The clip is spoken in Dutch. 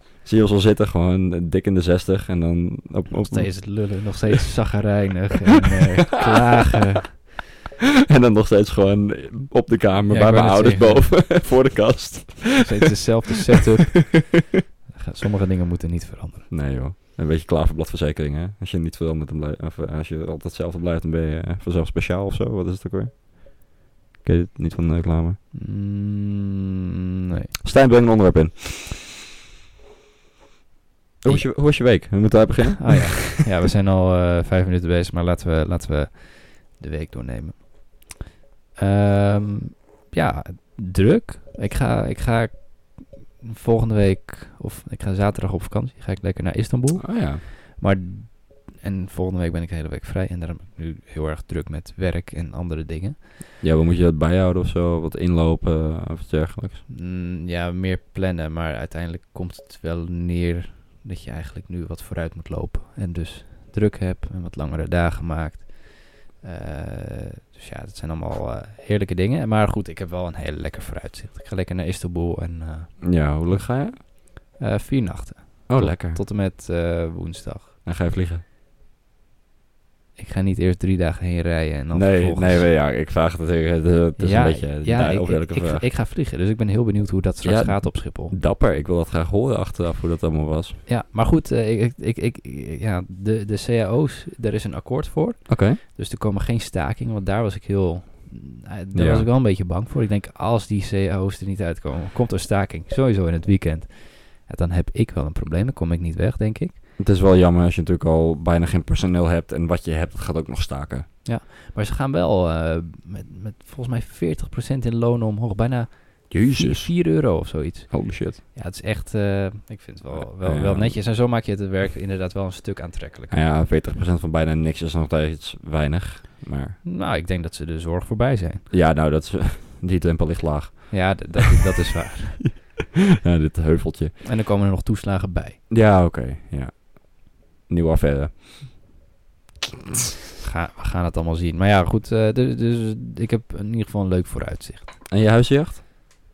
Zie je ons al zitten, gewoon eh, dik in de 60. En dan op, nog op, steeds het lullen, nog steeds zaggerijnig en eh, klagen. en dan nog steeds gewoon op de kamer Ja, bij ik mijn wou ouders net boven. voor de kast. Nog steeds dezelfde setup. Ga- Sommige dingen moeten niet veranderen. Nee joh. Een beetje klaverbladverzekering hè. Als je niet verandert, dan blijf, of eh, als je altijd hetzelfde blijft, dan ben je eh, vanzelf speciaal of zo. Wat is het ook weer? Ik weet het niet van de reclame. Mm, nee. Stijn, breng een onderwerp in. Hoe was je, hoe was je week? We moeten daar beginnen. Oh ja. ja, we zijn al eh, vijf minuten bezig, maar laten we, laten we de week doornemen. Ehm, ja, druk. Ik ga, ik ga volgende week, of ik ga zaterdag op vakantie, ga ik lekker naar Istanbul. Oh ja. Maar, en volgende week ben ik de hele week vrij en daarom ben ik nu heel erg druk met werk en andere dingen. Ja, wat moet je dat bijhouden of zo? Wat inlopen eh, of iets dergelijks? Mm, ja, meer plannen, maar uiteindelijk komt het wel neer dat je eigenlijk nu wat vooruit moet lopen. En dus druk hebt en wat langere dagen maakt. Eh, dus ja, dat zijn allemaal eh, heerlijke dingen. Maar goed, ik heb wel een hele lekker vooruitzicht. Ik ga lekker naar Istanbul en eh, Ja, hoe lang ga je? eh, vier nachten. Oh, lekker. Tot en met eh, woensdag. En ga je vliegen? Ik ga niet eerst drie dagen heen rijden en dan Nee, vervolgens... nee, we- ja, ik vraag het natuurlijk. eh, Het is Ja, een beetje een ja, ik, ik, duidelijke ik, vraag. ik ga vliegen, dus ik ben heel benieuwd hoe dat straks Ja. gaat op Schiphol. Dapper, ik wil dat graag horen achteraf hoe dat allemaal was. Ja, maar goed, eh, ik, ik, ik, ik- ja, de, de cao's, daar is een akkoord voor. Oké. Dus er komen geen stakingen, want daar was ik heel... eh, Daar Ja. was ik wel een beetje bang voor. Ik denk, als die cao's er niet uitkomen, komt er staking. Sowieso in het weekend. Ja, dan heb ik wel een probleem, dan kom ik niet weg, denk ik. Het is wel jammer als je natuurlijk al bijna geen personeel hebt en wat je hebt, dat gaat ook nog staken. Maar ze gaan wel eh, met, met volgens mij 40% in lonen omhoog. Bijna 4, Jezus. 4 euro of zoiets. Holy shit. Ja, het is echt... eh, ik vind het wel, wel, Ja. wel netjes. En zo maak je het werk inderdaad wel een stuk aantrekkelijker. Nou ja, 40% van bijna niks is nog steeds weinig. Maar Nou, ik denk dat ze de zorg voorbij zijn. ja, nou, dat is, die drempel ligt laag. Ja, d- dat, dat is waar. Ja, dit heuveltje. En dan komen er nog toeslagen bij. Ja, oké. ja. Nieuwe affaire. Ga, we gaan het allemaal zien. Maar ja, goed. eh, dus, dus ik heb in ieder geval een leuk vooruitzicht. En je huisjacht?